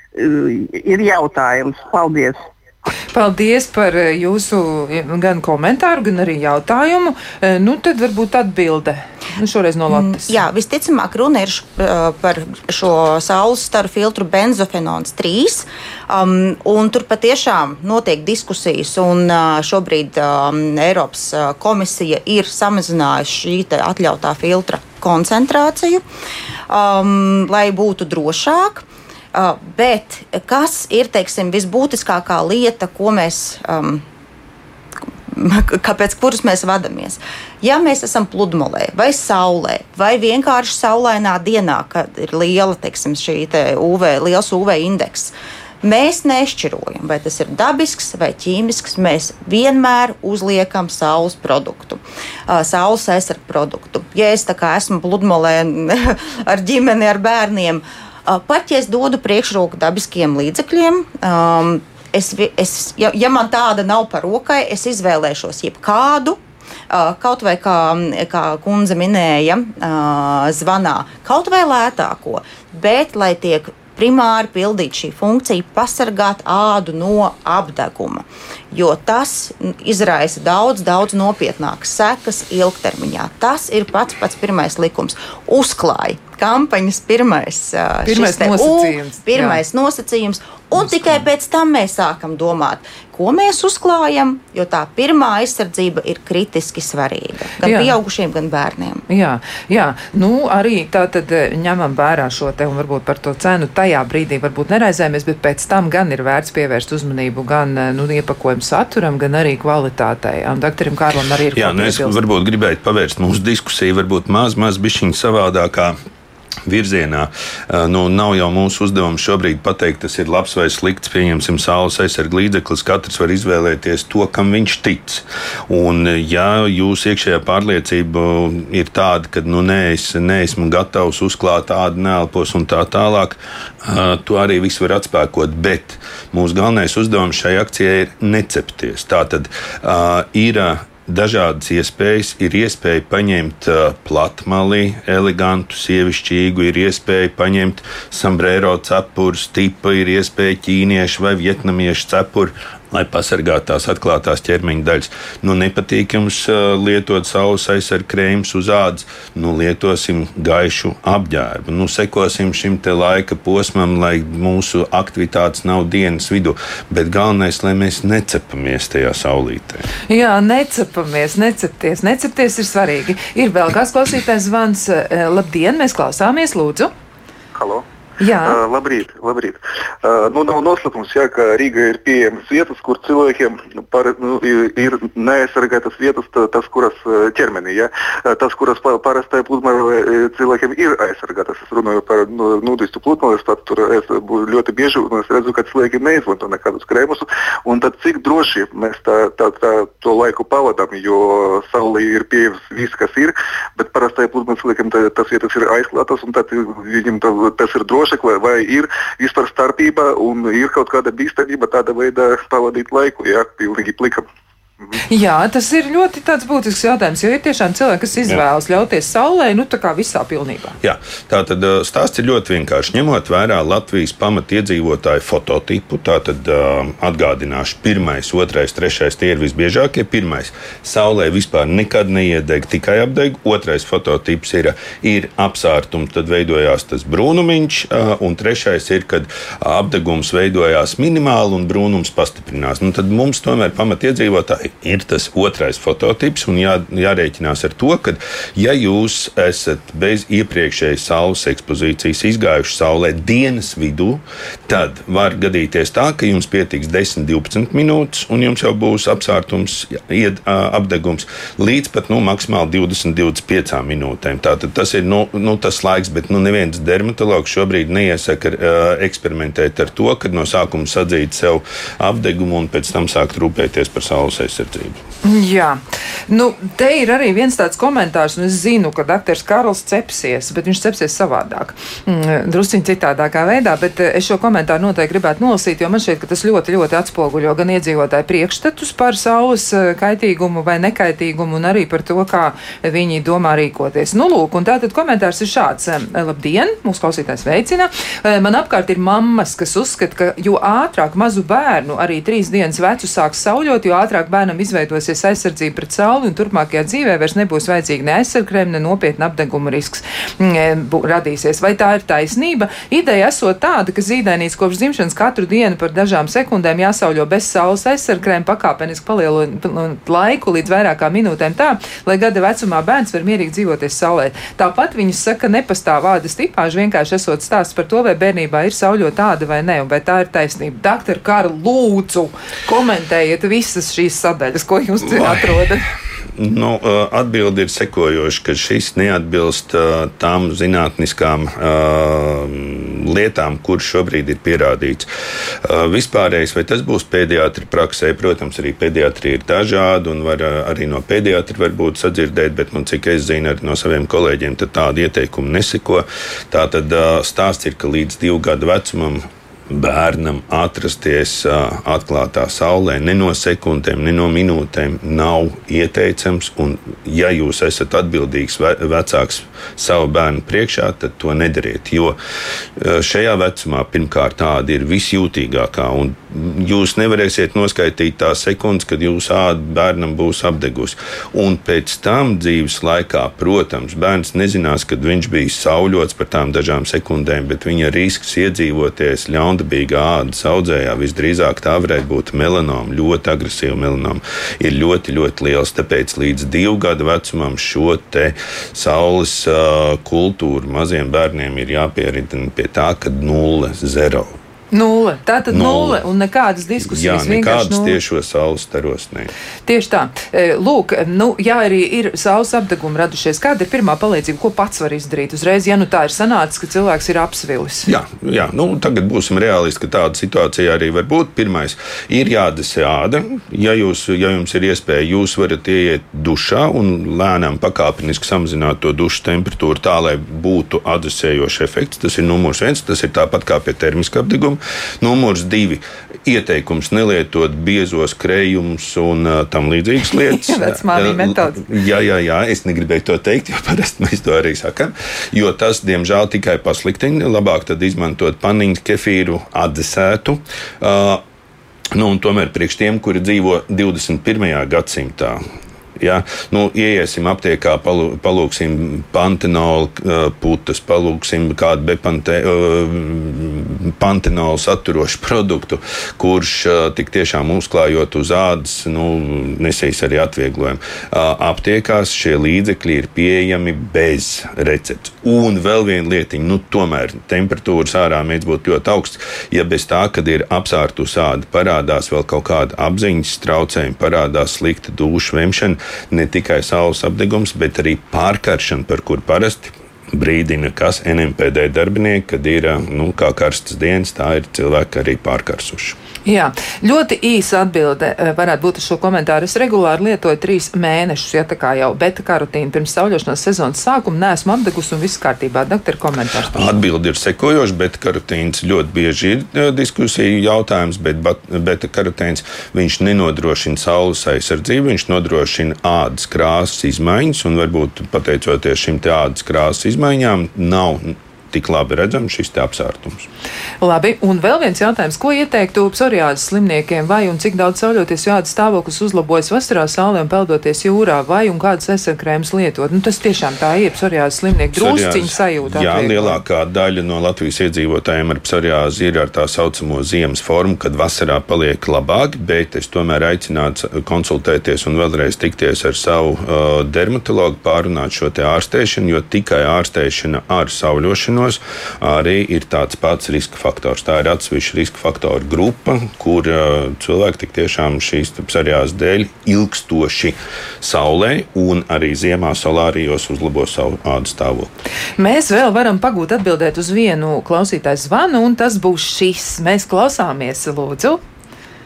ir jautājums. Paldies! Paldies par eh, jūsu gan komentāru, gan arī jautājumu. Eh, nu, tad varbūt atbilde. Nu, šoreiz no Latvijas. Mm, jā, visticamāk, runa ir eh, par šo saules staru filtru benzofenons 3. Um, tur patiešām notiek diskusijas, un šobrīd um, Eiropas komisija ir samazinājusi šī atļautā filtra koncentrāciju, um, lai būtu drošāk. Uh, bet kas ir teiksim, visbūtiskākā lieta, ko mēs. Um, kāpēc kuras mēs vadāmies. Ja mēs esam pludmalē, vai saulē, vai vienkārši saulainā dienā, kad ir liela, teiksim, te UV, liels UV indeks, mēs nešķirojam, vai tas ir dabisks vai ķīmisks. Mēs vienmēr uzliekam saules produktu, uh, saules aizsargu produktu. Ja es esmu pludmalē ar ģimeni, ar bērniem, uh, Pat ja es dodu priekšroku dabiskiem līdzekļiem, um, es, es, ja, ja man tāda nav par rokai, es izvēlēšos jebkādu. Kaut vai kā, kā kundze minēja, zvanā, kaut vai lētāko, bet lai tiek primāri pildīt šī funkcija, pasargāt ādu no apdeguma. Jo tas izraisa daudz, daudz nopietnākas sekas ilgtermiņā. Tas ir pats pats pirmais likums. Uzklāj kampaņas pirmais, pirmais nosacījums. U, pirmais jā. nosacījums Un tikai pēc tam mēs sākam domāt, ko mēs uzklājam, jo tā pirmā aizsardzība ir kritiski svarīga gan jā. pieaugušiem, gan bērniem. Jā, jā. Nu, arī tā tad ņemam vērā šo te un varbūt par to cenu tajā brīdī varbūt neraizējamies, bet pēc tam gan ir vērts pievērst uzmanību gan nu, iepakojumu saturam, gan arī kvalitātei. Un doktoram Kārlam arī ir. Jā, nu es varbūt gribētu pavērst mūsu diskusiju varbūt maz, maz bišķiņu savādākā virzienā. Nu, nav jau mūsu uzdevums šobrīd pateikt, tas ir labs vai slikts. Pieņemsim, saules aizsardzības līdzeklis. Katrs var izvēlēties to, kam viņš tic. Un, ja jūsu iekšējā pārliecība ir tāda, ka nu, nē, es neesmu gatavs uzklāt tādu neelpos un tā tālāk, to arī viss var atspēkot. Bet mūsu galvenais uzdevums šai akcijai ir necepties. Tā tad uh, ir dažādas iespējas. Ir iespēja paņemt uh, platmali, elegantu, sievišķīgu, ir iespēja paņemt sombrero cepuru, stipa, ir iespēja ķīniešu vai vietnamiešu cepuru lai pasargātu tās atklātās ķermeņa daļas. Nu, nepatīk jums lietot saules aizsardzības krēmus uz ādas, nu, lietosim gaišu apģērbu. Nu, sekosim šim laika posmam, lai mūsu aktivitātes nav dienas vidū. Bet galvenais, lai mēs necepamies tajā saulītē. Jā, necepamies, necepties. Necepties ir svarīgi. Ir vēl kāds klausītājs zvans. Labdien, mēs klausāmies, lūdzu! Halo! Jā. Labrīt, labrīt. Nu, nav noslēpums, jā, ka Rīgā ir pieejamas vietas, kur cilvēkiem par, nu, ir neaizsargātas vietas, tas, kuras ķermenī, jā. tas, kuras parastai pludmalē cilvēkiem ir aizsargātas. Es runāju par nu, nudistu pludmales, pat tur es ļoti bieži un es redzu, ka cilvēki neizmanto nekādus krēmus. Un tad cik droši mēs tā, tā, tā, to laiku pavadām, jo saulē ir pieejams viss, kas ir, bet parastai pludmales cilvēkiem tas vietas ir aizklātas un tad viņiem tas ir droši nosaka, vai, vai ir vispār starpība un ir kaut kāda bīstamība tāda veidā pavadīt laiku, jā, pilnīgi plikam. Jā, tas ir ļoti būtisks jautājums, jo ir tiešām cilvēki, kas izvēlas Jā. ļauties saulē, nu tā kā visā pilnībā. Jā, tā tad stāsts ir ļoti vienkārši. Ņemot vērā Latvijas pamatiedzīvotāju fototipu, tā tad uh, atgādināšu, pirmais, otrais, trešais tie ir visbiežākie. Pirmais - saulē vispār nekad neiedeg, tikai apdeg. Otrais fototips ir, ir apsārtums, tad veidojās tas brūnumiņš, un trešais ir, kad apdegums veidojās minimāli un brūnums pastiprinās. Nu, tad mums tomēr pamatiedzīvotāji ir tas otrais fototips, un jā, jārēķinās ar to, ka, ja jūs esat bez iepriekšējas saules ekspozīcijas izgājuši saulē dienas vidū, tad var gadīties tā, ka jums pietiks 10, 12 minūtes, un jums jau būs apsārtums, ied, apdegums līdz pat nu, maksimāli 20, 25 minūtēm. Tātad tas ir nu, nu, tas laiks, bet nu, neviens dermatologs šobrīd neiesaka uh, eksperimentēt ar to, kad no sākuma sadzīt sev apdegumu un pēc tam sākt rūpēties par saules aizsardzību aizsardzību. Jā, nu, te ir arī viens tāds komentārs, un es zinu, ka doktors Karls cepsies, bet viņš cepsies savādāk, mm, drusciņ citādākā veidā, bet eh, es šo komentāru noteikti gribētu nolasīt, jo man šķiet, ka tas ļoti, ļoti atspoguļo gan iedzīvotāju priekšstatus par saules eh, kaitīgumu vai nekaitīgumu, un arī par to, kā viņi domā rīkoties. Nu, lūk, un tātad komentārs ir šāds. Labdien, mūsu klausītājs veicina. Man apkārt ir mammas, kas uzskata, ka jo ātrāk mazu bērnu, arī trīs dienas vecu, sāks sauļot, jo ātrāk bērnam izveidosies aizsardzība pret sauli, un turpmākajā dzīvē vairs nebūs vajadzīga ne aizsargkrēma, ne nopietna apdeguma risks mm, e, radīsies. Vai tā ir taisnība? Ideja esot tāda, ka zīdainīts kopš dzimšanas katru dienu par dažām sekundēm jāsauļo bez saules aizsargkrēma, pakāpeniski palielinot laiku līdz vairākām minūtēm tā, lai gada vecumā bērns var mierīgi dzīvoties saulē. Tāpat viņas saka, nepastāv vārda stipāža, vienkārši esot stāsts par to, vai bērnībā ir sauļo tāda vai ne, un vai tā ir taisnība. Doktor Karl, lūdzu, komentējiet visas šīs sadaļas, ko jūs tur atrodat? Nu, Atbilde ir sekojoša, ka šis neatbilst tām zinātniskām lietām, kuras šobrīd ir pierādīts. Vispārējais, vai tas būs pediatri praksē, protams, arī pediatri ir dažādi un var, arī no pediatri var būt sadzirdēt, bet, nu, cik es zinu, arī no saviem kolēģiem tādu ieteikumu neseko. Tā tad stāsts ir, ka līdz divu gadu vecumam bērnam atrasties atklātā saulē ne no sekundēm, ne no minūtēm nav ieteicams. Un, ja jūs esat atbildīgs vecāks savu bērnu priekšā, tad to nedariet. Jo šajā vecumā pirmkārt tāda ir visjūtīgākā, un jūs nevarēsiet noskaidrot tās sekundes, kad jūsu āda bērnam būs apdegusi. Un pēc tam dzīves laikā, protams, bērns nezinās, kad viņš bija sauļots par tām dažām sekundēm, bet viņa risks iedzīvoties ļaunprātīgi ļaundabīgā ādas audzējā visdrīzāk tā varētu būt melanoma, ļoti agresīva melanoma, ir ļoti, ļoti liels. Tāpēc līdz divu gadu vecumam šo te saules uh, kultūru maziem bērniem ir jāpieridina pie tā, ka nulle, zero. Nulle. Tā tad nulle. un nekādas diskusijas. Jā, nekādas tiešo saules staros. Ne. Tieši tā. E, lūk, nu, ja arī ir saules apdegumi radušies, kāda ir pirmā palīdzība, ko pats var izdarīt uzreiz, ja nu tā ir sanācis, ka cilvēks ir apsvilis? Jā, jā nu, tagad būsim realisti, ka tāda situācija arī var būt. Pirmais ir jādesē āda. Ja, jūs, ja jums ir iespēja, jūs varat ieiet dušā un lēnām pakāpeniski samazināt to dušu temperatūru tā, lai būtu atdesējošs efekts. Tas ir numurs viens. Tas ir tāpat kā pie termiskā apdeguma. Numurs divi - ieteikums nelietot biezos krējumus un uh, tam līdzīgas lietas. jā, jā, jā, es negribēju to teikt, jo parasti mēs to arī sakām. Jo tas, diemžēl, tikai pasliktina. Labāk tad izmantot paniņu, kefīru, atdzesētu. Uh, Nu, tomēr priekš tiem, kuri dzīvo 21. gadsimtā, Ja? Nu, ieiesim aptiekā, palūksim pantenolu putas, palūksim kādu bepante, pantenolu saturošu produktu, kurš tik tiešām uzklājot uz ādas, nu, nesīs arī atvieglojumu. Aptiekās šie līdzekļi ir pieejami bez receptes. Un vēl viena lietiņa, nu, tomēr temperatūras ārā mēdz būt ļoti augsts. Ja bez tā, kad ir apsārtu sādi, parādās vēl kaut kāda apziņas traucējuma, parādās slikta duša vemšana, ne tikai saules apdegums, bet arī pārkaršana, par kur parasti brīdina, kas NMPD darbinieki, kad ir nu, kā karstas dienas, tā ir cilvēki arī pārkarsuši. Jā, ļoti īsa atbilde eh, varētu būt uz šo komentāru. Es regulāri lietoju trīs mēnešus, ja tā kā jau beta karotīna pirms sauļošanās sezonas sākuma neesmu apdegusi un viss kārtībā. Doktor, komentārs. Atbilde ir sekojoša. Beta karotīns ļoti bieži ir eh, diskusija jautājums, bet beta karotīns viņš nenodrošina saules aizsardzību, viņš nodrošina ādas krāsas izmaiņas un varbūt pateicoties šim te ādas krāsas izmaiņām nav tik labi redzams šis apsvērtums. Labi, un vēl viens jautājums. Ko ieteiktu psoriāzes slimniekiem? Vai un cik daudz sauļoties jādas stāvoklis uzlabojas vasarā saulē un peldoties jūrā, vai un kādas aizsarkrēmas lietot? Nu, tas tiešām tā ir psoriāzes slimnieku drusciņu sajūta. Jā, atvieglo. lielākā daļa no Latvijas iedzīvotājiem ar psoriāzi ir ar tā saucamo ziemas formu, kad vasarā paliek labāk, bet es tomēr aicinātu konsultēties un vēlreiz tikties ar savu uh, dermatologu, pārunāt šo te ārstēšanu, jo tikai ārstēšana ar sauļošanu apēšanos arī ir tāds pats riska faktors. Tā ir atsevišķa riska faktoru grupa, kur uh, cilvēki tik tiešām šīs psoriāzes dēļ ilgstoši saulē un arī ziemā solārijos uzlabo savu ādas stāvokli. Mēs vēl varam pagūt atbildēt uz vienu klausītāju zvanu, un tas būs šis. Mēs klausāmies, lūdzu.